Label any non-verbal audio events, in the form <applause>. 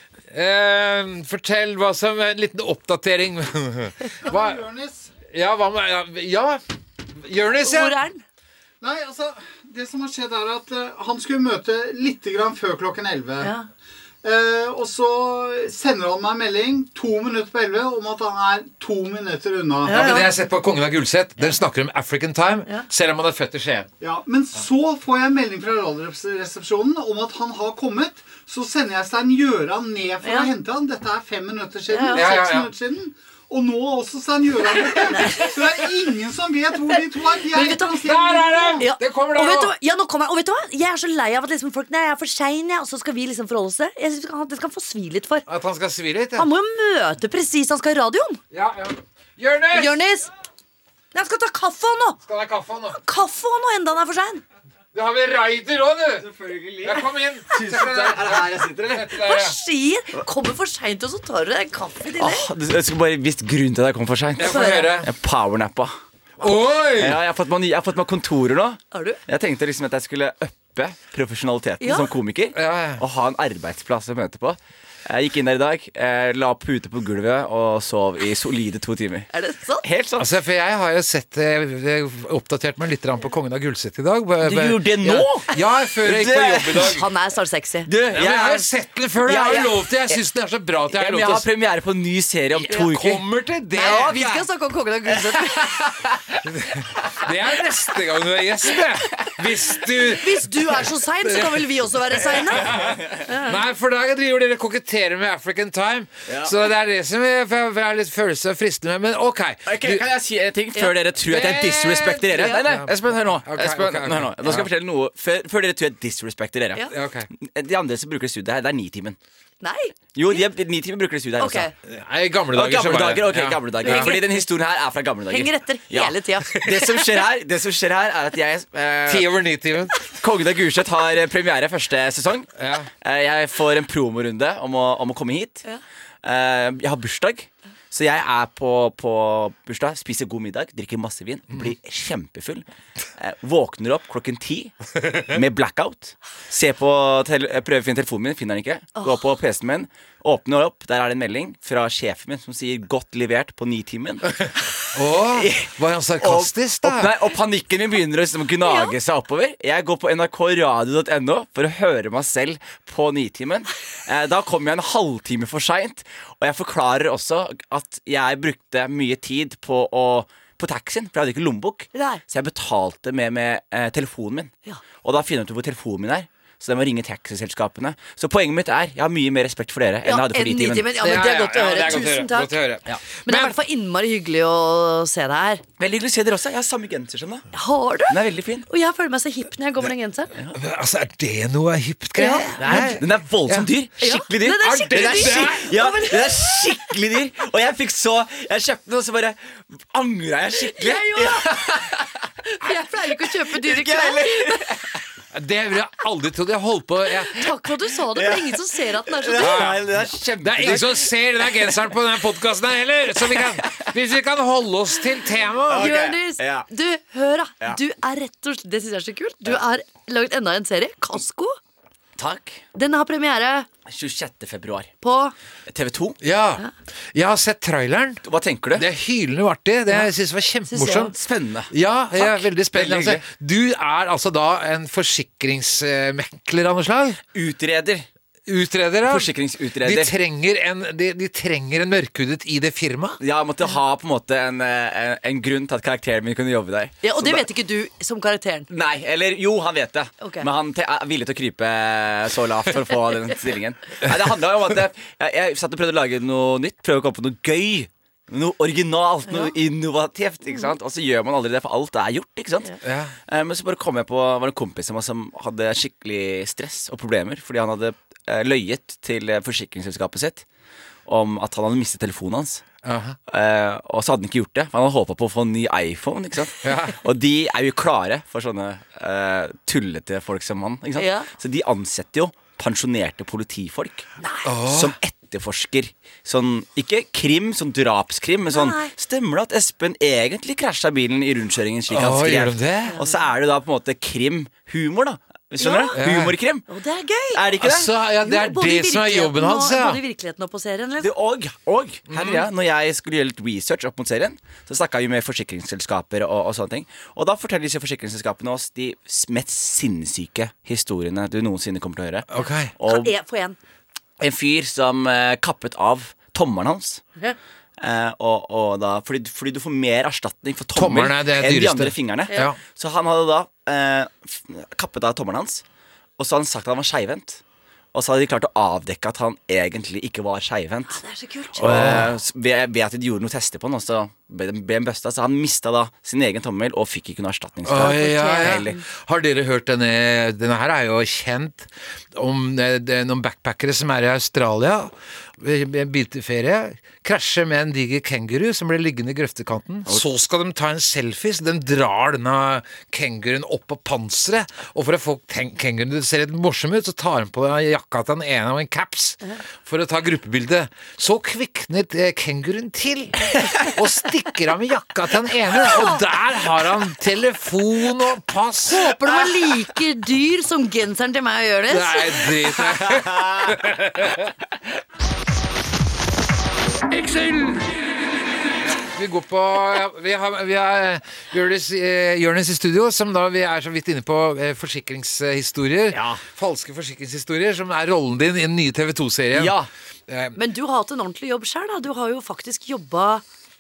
eh, fortell hva som En liten oppdatering. <laughs> Hva, Jonis. ja, hva med Ja, ja. Jørnis, Hvor ja. er den? Nei, altså, det som har skjedd er at eh, han skulle møte litt grann før klokken 11. Ja. Eh, og så sender han meg en melding to minutter på 11 om at han er to minutter unna. Ja, men det jeg har sett på Kongen av Gulset, den snakker om African time, selv om han er født i Skien. Ja, men så får jeg en melding fra Radioresepsjonen om at han har kommet. Så sender jeg Stein Gjøran ned for Ja. å hente han. Dette er fem minutter siden. Ja, ja, Seks ja. minutter siden. Og nå er også Stein Gjøran <laughs> borte. Så det er ingen som vet hvor de to er. De Men er vet et du- eller annet Der er det! sted. Ja. Det kommer der og vet du nå. hva? Ja, nå kommer jeg. Og vet du hva? Jeg er så lei av at liksom folk Nei, jeg er for sein, jeg, og så skal vi liksom forholde oss til det. Jeg synes han- Det skal han få svi litt for. At han skal svi litt? Ja. Han må jo møte presis han skal i radioen. Ja, ja. Jørnis! Jonis! Nei, Han skal ta kaffe, han nå! Skal du ha kaffe nå? Kaffe han nå, enda han er for sein. Det har vi Raider òg, du! Selvfølgelig. Ja, kom <laughs> inn. Er det her jeg sitter, eller? Hva skjer? Kommer for seint, og så tar du deg en kaffe i tillegg. Åh, Jeg skulle bare visst grunnen til at jeg kom for seint. Jeg får høre. Jeg powernappa. Oi! Ja, jeg, har fått meg ny- jeg har fått meg kontorer nå. Ah. Har du? Jeg tenkte liksom at jeg skulle uppe profesjonaliteten Ja. som komiker. Ja, ja. Og ha en arbeidsplass å møte på. Jeg gikk inn der i dag, eh, la pute på gulvet og sov i solide to timer. Er det sant? Helt sånn. Altså, for jeg har jo sett eh, jeg oppdatert meg litt grann på Kongen av Gullset i dag. Bare- Du bare- gjorde det nå? Ja, ja før jeg gikk på jobb i dag. Han er snart sexy. Du, Ja, men jeg har jo sett den før. Jeg Ja, har jo ja. lov til Jeg syns den er så bra at jeg Ja, har men lov jeg har til å premiere på en ny serie om to jeg uker. kommer til det! Ja, vi skal snakke om kongen av Gulset. Det er neste gang du er gjest, det! Hvis du Hvis du er så sein, så kan vel vi også være seine? Nei, for da driver dere og koketterer med African time. Så det er det som jeg, for jeg, for jeg har litt følelse av fristende med. Men OK. Ok, Du- Eh, kan jeg si en ting før dere tror at jeg disrespekter dere? Ja. Nei, nei, Espen, hør nå. Ok, Espen, ok, ok. Hør nå. nå skal jeg fortelle noe før, før dere tror jeg disrespekter dere. Ja. Ja, ok. De andre som bruker det studiet her, det er Nitimen. Nei? Jo, de, er- Nitimen bruker det studiet her Ok. også. Nei, I gamle Og dager, så gamle var det dager, ok, Ja. gamle dager. Ja. Fordi den historien her er fra gamle dager. Henger etter Ja. hele tida. <laughs> Det som skjer her, det som skjer her er at jeg eh, Ti over ni-timen. Kongen av Gulset har eh, premiere første sesong. Ja. Eh, Jeg får en promorunde om å, om å komme hit. Eh, Jeg har bursdag, så jeg er på, på bursdag, spiser god middag, drikker masse vin, blir kjempefull. Eh, Våkner opp klokken ti med blackout. Ser på tele eh, prøver å finne telefonen min, finner den ikke. Går på PC-en min, åpner opp, der er det en melding fra sjefen min som sier 'godt levert' på Nitimen. Å, var han sarkastisk, Og, og, nei, da? og panikken min begynner å liksom gnage seg oppover. Jeg går på nrkradio.no for å høre meg selv på Nitimen. Eh, da kommer jeg en halvtime for seint, og jeg forklarer også at jeg brukte mye tid på å på taxien, for jeg hadde ikke lommebok. Nei. Så jeg betalte med, med eh, telefonen min. Ja. Og da finner jeg ut hvor telefonen min er. Så jeg må ringe taxiselskapene. Så poenget mitt er jeg har mye mer respekt for dere Ja, enn jeg hadde for enn Nitimen. Nitimen. Ja, men det er godt å Ja, ja, høre. det er godt å Tusen Godt takk. å høre. Men det er i hvert fall innmari hyggelig å se deg her. Veldig hyggelig å se dere også. Jeg har samme genser som deg. Har du? Den er veldig fin. Og jeg føler meg så hipp når jeg går med den genseren. Men, altså, er det noe hipt greier? Nei, den er voldsomt dyr. Skikkelig dyr. Ja, den er den er, skikkelig dyr. skik- ja, den er skikkelig dyr. Og jeg fikk så Jeg kjøpte den, og så bare angra jeg skikkelig. Jeg òg! For jeg pleier ikke å kjøpe dyre jeg klær. Det ville jeg aldri trodd. Jeg holdt på jeg, Takk for at du sa det, for det er ingen som ser at den er så dyr. Nei, den er kjempe... Det er ingen som ser den der genseren på denne podkasten her heller! Så vi kan, hvis vi kan holde oss til temaet. Jonis, ja. du, hør da. Ja. Du er rett og slett Det syns jeg er så kult. Du har laget enda en serie. Kasko. Takk. Den har premiere 26. februar. på TV 2. Ja. Jeg har sett traileren. Hva tenker du? Det er hylende artig. Det jeg synes var Synes jeg kjempemorsomt. Spennende. Ja, jeg er Takk. veldig spent. Veldig Altså, du er altså da en forsikringsmekler av noe slag? Utreder. Utreder, ja. Forsikringsutreder. De trenger en, de, de trenger en mørkhudet i det firmaet. Jeg måtte ha på en måte en, eh, en grunn til at karakteren min kunne jobbe der. Ja, og Så det da- vet ikke du som karakteren. Nei, eller jo, han vet det. Ok. Men han te er villig til å krype eh, så lavt for å få den stillingen. Nei, det handla om at jeg, jeg, jeg satt og prøvde å lage noe nytt, prøvde å komme på noe gøy. Noe originalt, noe innovativt. ikke sant? Og så gjør man aldri det, for alt er gjort. ikke sant? Ja. Eh, Men så bare kom jeg på var det en kompis av meg som hadde skikkelig stress og problemer fordi han hadde eh, løyet til eh, forsikringsselskapet sitt om at han hadde mistet telefonen hans. Aha. Eh, og så hadde han ikke gjort det, for han hadde håpa på å få en ny iPhone. ikke sant? Og de er jo klare for sånne eh, tullete folk som han. ikke sant? Ja. Så de ansetter jo pensjonerte politifolk som etterforsker. Sånn, ikke krim, sånn drapskrim, men sånn Nei. Stemmer det at Espen egentlig krasja bilen i rundkjøringen slik han Å, gjør skrev? de det? Og så er det da på en måte krim. Humor, da. Skjønner Ja. du? Humorkrim. Og det er gøy! Er det ikke det? Altså, ja, det er Jo, både i det som er jobben virkeligheten hans, og- ja. Både i virkeligheten og på serien. Liksom. Det og, og herre, Mm. ja, når jeg skulle gjøre litt research opp mot serien, så snakka vi med forsikringsselskaper og, og sånne ting. Og da forteller disse forsikringsselskapene oss de mest sinnssyke historiene du noensinne kommer til å høre. Ok. Og Ja, Få en. en fyr som eh, kappet av tommelen hans. Ja. Eh, og, og da, fordi, fordi du får mer erstatning for tommel Tommelen er det enn de dyreste. andre fingrene. Ja. Så han hadde da eh, f- kappet av tommelen hans, og så hadde han sagt at han var skeivhendt. Og så hadde de klart å avdekke at han egentlig ikke var skeivhendt. Det er så kult. Og eh, s- ved, ved at de gjorde noen tester på den, og så ble den ble den busta. Så han mista da sin egen tommel og fikk ikke noe Oi, erstatningskrav. ja, ja. Deilig. Har dere hørt denne Denne her er jo kjent om eh, det er noen backpackere som er i Australia. eh, i En bilferie. Krasjer med en diger kenguru som blir liggende i grøftekanten. Så skal de ta en selfie, så de drar denne kenguruen opp på panseret. Og for å få ten- kenguruen til å se litt morsom ut, så tar han på jakka til den ene og en caps for å ta gruppebilde. Så kviknet eh, kenguruen til og stikker av med jakka til den ene, og der har han telefon og pass. Håper den var like dyr som genseren til meg og Jonis. Nei, drit i Vi går på ja, Vi har, vi har Jonis, eh, Jonis i studio, som da vi er så vidt inne på eh, forsikringshistorier. Ja. Falske forsikringshistorier, som er rollen din i den nye TV 2-serien. Ja, Eh, Men du har hatt en ordentlig jobb sjøl, da. Du har jo faktisk jobba